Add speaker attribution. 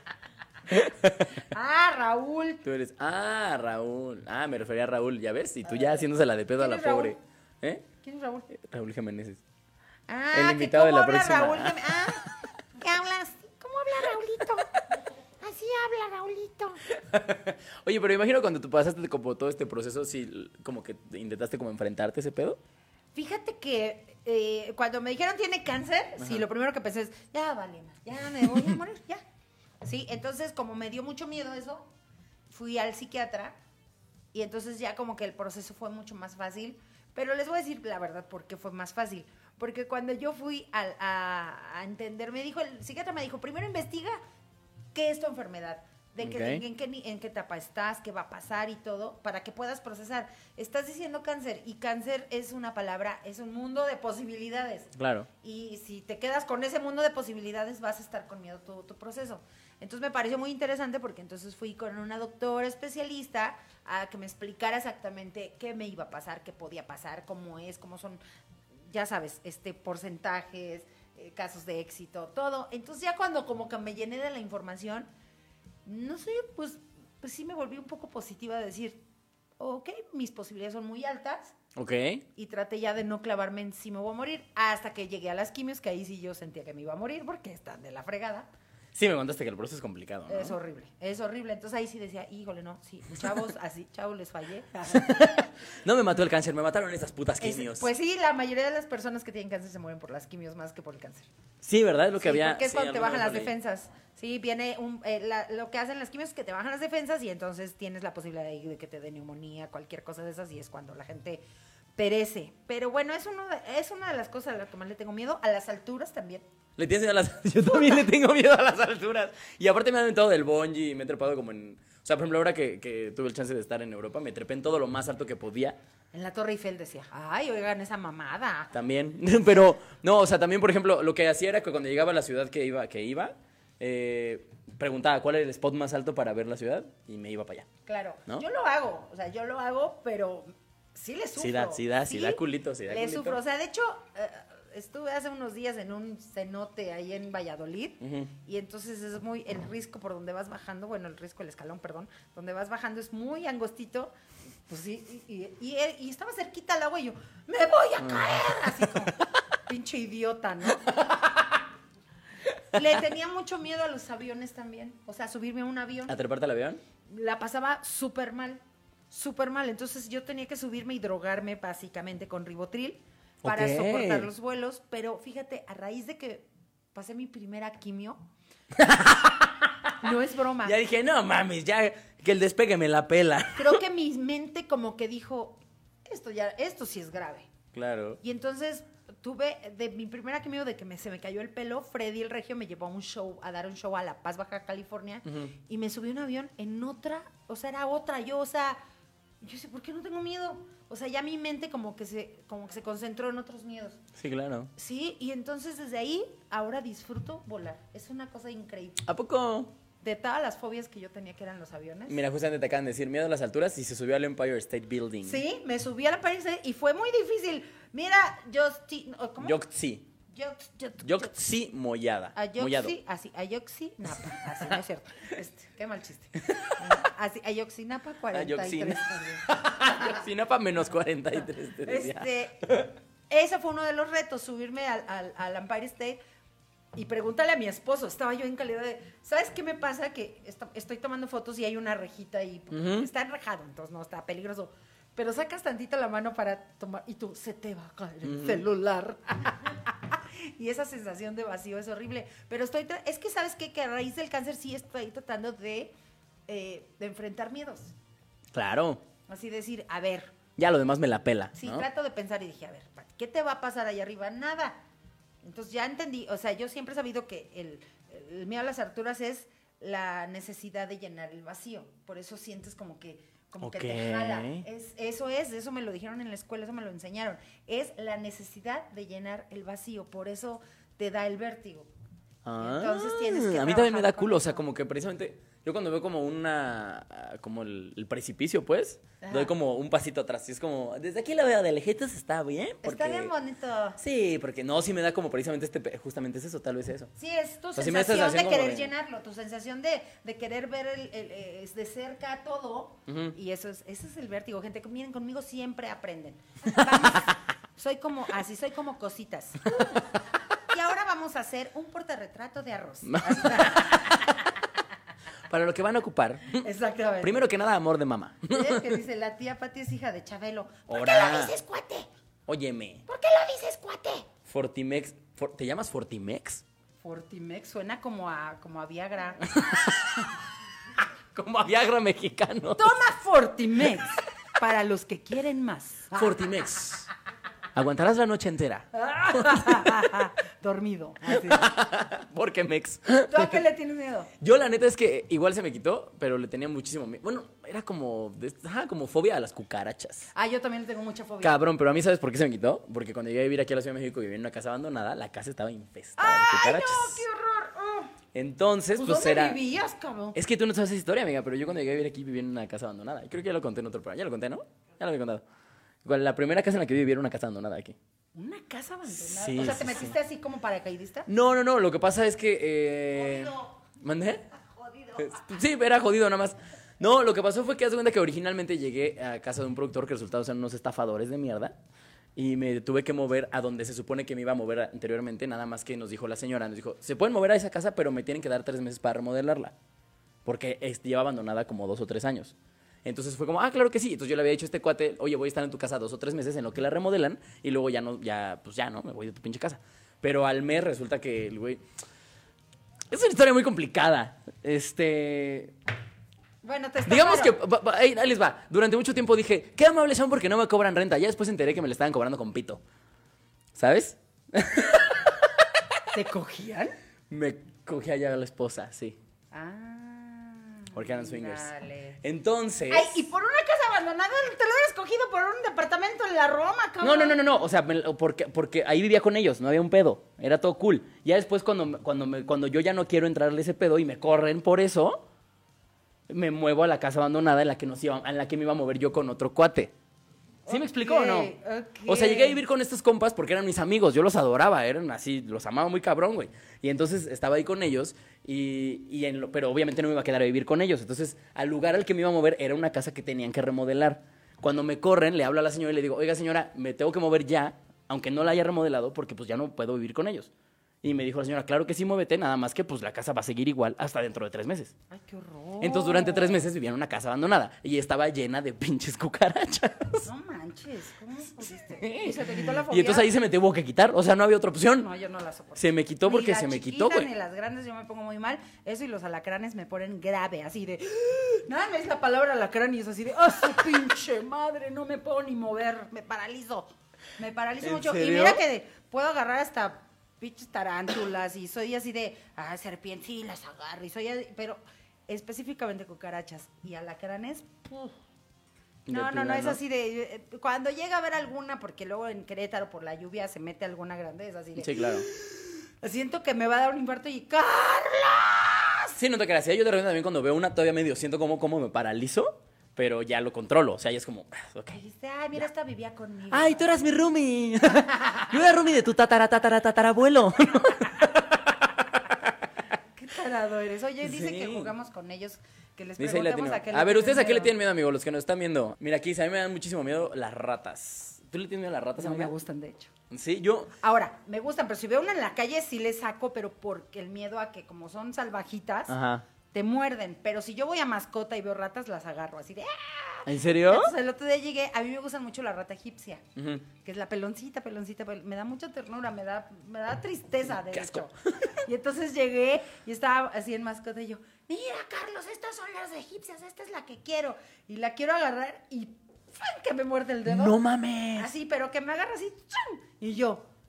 Speaker 1: ah, Raúl.
Speaker 2: Tú eres. Ah, Raúl. Ah, me refería a Raúl, ¿ya ves? Y tú ya haciéndosela de pedo a la
Speaker 1: Ah, ¿Quién es Raúl?
Speaker 2: pobre. ¿Eh?
Speaker 1: ¿Quién es Raúl?
Speaker 2: Raúl Jiménez.
Speaker 1: Ah,
Speaker 2: El
Speaker 1: que
Speaker 2: invitado de
Speaker 1: cómo
Speaker 2: la
Speaker 1: habla
Speaker 2: próxima.
Speaker 1: Raúl que me- ah, ¿qué hablas? ¿Cómo habla Raulito? Así habla Raulito.
Speaker 2: Oye, pero imagino cuando tú pasaste como todo este proceso, si como que intentaste como enfrentarte a ese pedo.
Speaker 1: Fíjate que eh, cuando me dijeron tiene cáncer, sí, lo primero que pensé es, ya vale, ya me voy a morir, ya. Sí, entonces como me dio mucho miedo eso, fui al psiquiatra y entonces ya como que el proceso fue mucho más fácil. Pero les voy a decir la verdad por qué fue más fácil. Porque cuando yo fui al- a, a entender, me dijo, el psiquiatra me dijo, primero investiga qué es tu enfermedad, de qué,
Speaker 2: Ok.
Speaker 1: en, qué, ni- en qué etapa estás, qué va a pasar y todo, para que puedas procesar. Estás diciendo cáncer y cáncer es una palabra, es un mundo de posibilidades.
Speaker 2: Claro.
Speaker 1: Y si te quedas con ese mundo de posibilidades, vas a estar con miedo todo tu proceso. Entonces me pareció muy interesante porque entonces fui con una doctora especialista a que me explicara exactamente qué me iba a pasar, qué podía pasar, cómo es, cómo son, ya sabes, este porcentajes, eh, casos de éxito, todo. Entonces ya cuando como que me llené de la información, no sé, pues, pues sí me volví un poco positiva de decir, ok, mis posibilidades son muy altas,
Speaker 2: Ok.
Speaker 1: y traté ya de no clavarme en si me voy a morir hasta que llegué a las quimios, que ahí sí yo sentía que me iba a morir porque están de la fregada.
Speaker 2: Sí, me contaste que el proceso es complicado, ¿no?
Speaker 1: Es horrible, es horrible. Entonces ahí sí decía, híjole, no, sí, chavos, así, chavos, les fallé.
Speaker 2: No me mató el cáncer, me mataron esas putas
Speaker 1: Es-
Speaker 2: quimios.
Speaker 1: pues sí, la mayoría de las personas que tienen cáncer se mueren por las quimios más que por el cáncer.
Speaker 2: sí, ¿verdad? Es lo que
Speaker 1: Sí,
Speaker 2: había.
Speaker 1: porque es
Speaker 2: sí,
Speaker 1: cuando te
Speaker 2: alguna vez
Speaker 1: bajan las
Speaker 2: lo leí.
Speaker 1: defensas. Sí, viene un, eh, la- lo que hacen las quimios es que te bajan las defensas y entonces tienes la posibilidad de, de que te dé neumonía, cualquier cosa de esas y es cuando la gente perece. Pero bueno, es, uno de- es una de las cosas a las que más le tengo miedo, a las alturas también.
Speaker 2: Le tienes miedo a las. Yo también le tengo miedo a las alturas. Y aparte me han aventado del bungee y me he trepado como en. O sea, por ejemplo, ahora que, que tuve el chance de estar en Europa, me trepé en todo lo más alto que podía.
Speaker 1: En la Torre Eiffel decía, ay, oigan esa mamada.
Speaker 2: También. Pero, no, o sea, también, por ejemplo, lo que hacía era que cuando llegaba a la ciudad que iba, que iba eh, preguntaba cuál era el spot más alto para ver la ciudad y me iba para allá.
Speaker 1: Claro,
Speaker 2: ¿No?
Speaker 1: yo lo hago, o sea, yo lo hago, pero sí le sufro.
Speaker 2: Sí da- sí da- sí da culito, sí da
Speaker 1: Le
Speaker 2: culito.
Speaker 1: sufro, o sea, de hecho, eh, estuve hace unos días en un cenote ahí en Valladolid
Speaker 2: Ujú.
Speaker 1: y entonces es muy, el risco por donde vas bajando, bueno, el risco, el escalón, perdón, donde vas bajando es muy angostito, pues sí, y, y- y- y estaba cerquita al agua y yo, me voy
Speaker 2: Mm.
Speaker 1: a caer, así como, pinche idiota, ¿no? Le tenía mucho miedo a los aviones también, o sea, subirme a un avión
Speaker 2: ¿A treparte al avión?
Speaker 1: la pasaba súper mal. súper mal. Entonces yo tenía que subirme y drogarme básicamente con ribotril para
Speaker 2: Ok.
Speaker 1: soportar los vuelos. Pero fíjate, a raíz de que pasé mi primera quimio, no es broma.
Speaker 2: Ya dije, no mames, ya que el despegue me la pela.
Speaker 1: Creo que mi mente como que dijo, esto ya, esto sí es grave.
Speaker 2: Claro.
Speaker 1: Y entonces tuve, de mi primera quimio de que me- se me cayó el pelo, Freddy el Regio me llevó a un show, a dar un show a La Paz, Baja California, y me subí a un avión en otra, o sea, era otra, yo, o sea, yo sé, ¿por qué no tengo miedo? O sea, ya mi mente como que se, como que se concentró en otros miedos.
Speaker 2: Sí, claro.
Speaker 1: Sí, y entonces desde ahí ahora disfruto volar. Es una cosa increíble.
Speaker 2: ¿A poco?
Speaker 1: De todas las fobias que yo tenía que eran los aviones.
Speaker 2: Mira, justamente te acaban de decir miedo a las alturas y se subió al Empire State Building.
Speaker 1: Sí, me subí a la Paris y fue muy difícil. Mira, Justin, ¿cómo? Ah,
Speaker 2: Yoctsi.
Speaker 1: Yox- Yox-
Speaker 2: Yoctsi mollada. Mollado.
Speaker 1: Ayoxi, así, Ayoxinapa, así no es cierto. Este, qué mal chiste. Así, Ayoxinapa 43.
Speaker 2: Ayoxina. Yoctsinapa menos 43. te decía.
Speaker 1: Este, ese fue uno de los retos, subirme al, al, al Empire State y preguntarle a mi esposo. Estaba yo en calidad de, ¿sabes qué me pasa? Que esta- estoy tomando fotos y hay una rejita ahí. porque
Speaker 2: Ujú.
Speaker 1: Está enrejado, entonces no, está peligroso. Pero sacas tantito la mano para tomar y tú, se te va a caer el celular. y esa sensación de vacío es horrible. Pero estoy, tra- es que sabes qué? que a raíz del cáncer sí estoy tratando de, eh, de enfrentar miedos.
Speaker 2: Claro.
Speaker 1: Así decir, a ver,
Speaker 2: Ya lo demás me la pela.
Speaker 1: Sí,
Speaker 2: ¿no?
Speaker 1: trato de pensar y dije, a ver, Pati, ¿qué te va a pasar allá arriba? Nada. Entonces ya entendí, o sea, yo siempre he sabido que el, el miedo a las alturas es la necesidad de llenar el vacío. Por eso sientes como que, como que te
Speaker 2: Ok.
Speaker 1: jala. Es, eso es, eso me lo dijeron en la escuela, eso me lo enseñaron. Es la necesidad de llenar el vacío, por eso te da el vértigo.
Speaker 2: Ah,
Speaker 1: Entonces tienes que
Speaker 2: A mí también me
Speaker 1: trabajar
Speaker 2: da
Speaker 1: con
Speaker 2: culo, o
Speaker 1: eso.
Speaker 2: sea, como que precisamente yo cuando veo como una ah, como el, el precipicio, pues,
Speaker 1: Ajá.
Speaker 2: doy como un pasito atrás y es como desde aquí la veo de lejitos está bien, porque
Speaker 1: Está bien bonito.
Speaker 2: Sí, porque no, sí me da como precisamente este pe- justamente es eso, tal vez eso.
Speaker 1: Sí, es tu
Speaker 2: sea, sí me da
Speaker 1: sensación,
Speaker 2: sensación
Speaker 1: de
Speaker 2: como
Speaker 1: querer
Speaker 2: de-
Speaker 1: llenarlo, tu sensación de, de querer ver el, el, eh, es de cerca todo.
Speaker 2: Ujú.
Speaker 1: Y eso es, ese es el vértigo. Gente, que miren, conmigo siempre aprenden. Vamos, soy como, así soy como cositas. Y ahora vamos a hacer un portarretrato de arroz.
Speaker 2: Para lo que van a ocupar.
Speaker 1: Exactamente.
Speaker 2: Primero que nada, amor de mamá.
Speaker 1: ¿Ves que dice, la tía Pati es hija de Chabelo. ¿Por qué
Speaker 2: Ahora.
Speaker 1: lo dices, cuate?
Speaker 2: Óyeme,
Speaker 1: ¿Por qué lo dices, cuate?
Speaker 2: Fortimex, for- ¿te llamas Fortimex?
Speaker 1: Fortimex suena como a, como a Viagra.
Speaker 2: Como a Viagra mexicano.
Speaker 1: Toma Fortimex para los que quieren más.
Speaker 2: Fortimex. Aguantarás la noche entera.
Speaker 1: Dormido.
Speaker 2: Porque Mex.
Speaker 1: ¿Tú a qué le tienes miedo?
Speaker 2: Yo la neta es que igual se me quitó, pero le tenía muchísimo miedo. Bueno, era como, de- ajá, como fobia a las cucarachas.
Speaker 1: Ah, yo también le tengo mucha fobia.
Speaker 2: Cabrón, pero a mí ¿sabes por qué se me quitó? Porque cuando llegué a vivir aquí a la Ciudad de México y vivía en una casa abandonada, la casa estaba infestada de
Speaker 1: ¡Ay, no!
Speaker 2: cucarachas.
Speaker 1: ¡Qué horror! Ah.
Speaker 2: Entonces,
Speaker 1: Pues,
Speaker 2: pues,
Speaker 1: ¿Dónde
Speaker 2: era...
Speaker 1: vivías, cabrón?
Speaker 2: Es que tú no sabes esa historia, amiga, pero yo cuando llegué a vivir aquí viví en una casa abandonada. Y creo que ya lo conté en otro programa. Ya lo conté, ¿no? Ya lo había contado. Igual, La primera casa en la que viví era una casa abandonada aquí.
Speaker 1: Una casa abandonada.
Speaker 2: Sí,
Speaker 1: o sea,
Speaker 2: sí, sí.
Speaker 1: ¿te metiste así como paracaidista?
Speaker 2: No, no, no. Lo que pasa es que. Eh...
Speaker 1: Jodido.
Speaker 2: ¿Mandé? Eh,
Speaker 1: Jodido.
Speaker 2: Sí, era jodido nada más. No, lo que pasó fue que haz de cuenta que originalmente llegué a casa de un productor que resultados eran unos estafadores de mierda. Y me tuve que mover a donde se supone que me iba a mover anteriormente, nada más que nos dijo la señora, nos dijo, se pueden mover a esa casa, pero me tienen que dar tres meses para remodelarla. Porque es- lleva abandonada como dos o tres años. Entonces fue como, ah, claro que sí. Entonces yo le había dicho a este cuate, oye, voy a estar en tu casa dos o tres meses en lo que la remodelan y luego ya no, ya, pues ya no, me voy de tu pinche casa. Pero al mes resulta que el güey... Es una historia muy complicada. Este...
Speaker 1: Bueno, te está
Speaker 2: Digamos que,
Speaker 1: claro.
Speaker 2: va- va- ahí, ahí les va. Durante mucho tiempo dije, qué amables son porque no me cobran renta. Ya después enteré que me le estaban cobrando con pito. ¿Sabes?
Speaker 1: ¿Te cogían?
Speaker 2: Me cogí allá a la esposa, sí.
Speaker 1: Ah.
Speaker 2: Porque eran swingers.
Speaker 1: dale.
Speaker 2: Entonces.
Speaker 1: Ay, y por una casa abandonada te lo hubieras cogido por un departamento en la Roma, cabrón.
Speaker 2: No, no, no, no, no. O sea, me lo- porque, porque ahí vivía con ellos, no había un pedo. Era todo cool. Ya después, cuando, me- cuando, me- cuando yo ya no quiero entrarle ese pedo y me corren por eso, me muevo a la casa abandonada en la que, nos iba, en la que me iba a mover yo con otro cuate. ¿Sí me explicó o no?
Speaker 1: Ok, ok.
Speaker 2: O sea, llegué a vivir con estos compas porque eran mis amigos. Yo los adoraba, eran así, los amaba muy cabrón, güey. Y entonces estaba ahí con ellos, y, y en lo- pero obviamente no me iba a quedar a vivir con ellos. Entonces, al lugar al que me iba a mover era una casa que tenían que remodelar. Cuando me corren, le hablo a la señora y le digo, oiga, señora, me tengo que mover ya, aunque no la haya remodelado, porque pues ya no puedo vivir con ellos. Y me dijo la señora, claro que sí, muévete, nada más que pues la casa va a seguir igual hasta dentro de tres meses.
Speaker 1: Ay, qué horror.
Speaker 2: Entonces durante tres meses vivía en una casa abandonada y estaba llena de pinches cucarachas.
Speaker 1: No manches, ¿cómo pudiste? Y se te quitó la fobia.
Speaker 2: Y entonces ahí se me tuvo que quitar, o sea, no había otra opción.
Speaker 1: No, yo no la soporto.
Speaker 2: Se me quitó
Speaker 1: Ni
Speaker 2: porque
Speaker 1: la
Speaker 2: se me
Speaker 1: chiquita
Speaker 2: quitó, güey.
Speaker 1: Ni las grandes yo me pongo muy mal. Eso y los alacranes me ponen grave, así de. Nada, me es la palabra alacrán y es así de. ¡Ah, su pinche madre! No me puedo ni mover. Me paralizo. Me paralizo
Speaker 2: ¿En
Speaker 1: mucho. Y
Speaker 2: serio?
Speaker 1: mira que de- puedo agarrar hasta pinches tarántulas y soy así de. ¡Ah, serpientes! Y las agarro. Y soy. así- Pero específicamente cucarachas y alacranes. ¡puf!
Speaker 2: De
Speaker 1: No, no, no,
Speaker 2: plano.
Speaker 1: es así de. eh, Cuando llega a haber alguna, porque luego en Querétaro por la lluvia se mete alguna grandeza, así de.
Speaker 2: Sí, claro.
Speaker 1: Siento que me va a dar un infarto y ¡Carla!
Speaker 2: Ah, Sí, no te creas. ¿eh? Yo de repente también cuando veo una todavía medio siento como, como me paralizo, pero ya lo controlo. O sea, ya es como, ah, ok.
Speaker 1: Dijiste, ay, mira, esta vivía conmigo.
Speaker 2: Ay, tú eras mi roomie. Yo era roomie de tu tatara, tatara, tatarabuelo.
Speaker 1: qué tarado eres. Oye, dice
Speaker 2: Sí.
Speaker 1: que jugamos con ellos, que les
Speaker 2: Dice ahí
Speaker 1: preguntemos
Speaker 2: Latino.
Speaker 1: a qué
Speaker 2: A ver, ¿ustedes a qué le tienen
Speaker 1: miedo?
Speaker 2: miedo, amigos? Los que nos están viendo. Mira, aquí dice, a mí me dan muchísimo miedo las ratas. ¿Tú le tienes miedo a las ratas,
Speaker 1: No me
Speaker 2: amiga?
Speaker 1: gustan, de hecho.
Speaker 2: Sí, yo.
Speaker 1: Ahora, me gustan, pero si veo una en la calle sí le saco, pero porque el miedo a que como son salvajitas,
Speaker 2: Ajá.
Speaker 1: te muerden. Pero si yo voy a mascota y veo ratas, las agarro así de ¡ah!
Speaker 2: ¿En serio?
Speaker 1: Entonces, el otro día llegué, a mí me gustan mucho la rata egipcia,
Speaker 2: Ujú.
Speaker 1: que es la peloncita, peloncita, pel- me da mucha ternura, me da, me da tristeza, de
Speaker 2: Qué
Speaker 1: hecho.
Speaker 2: asco.
Speaker 1: Y entonces llegué y estaba así en mascota y yo, mira Carlos, estas son las egipcias, esta es la que quiero. Y la quiero agarrar y ¡fum! que me muerde el dedo.
Speaker 2: No mames.
Speaker 1: Así, pero que me agarra así, ¡chum! Y yo,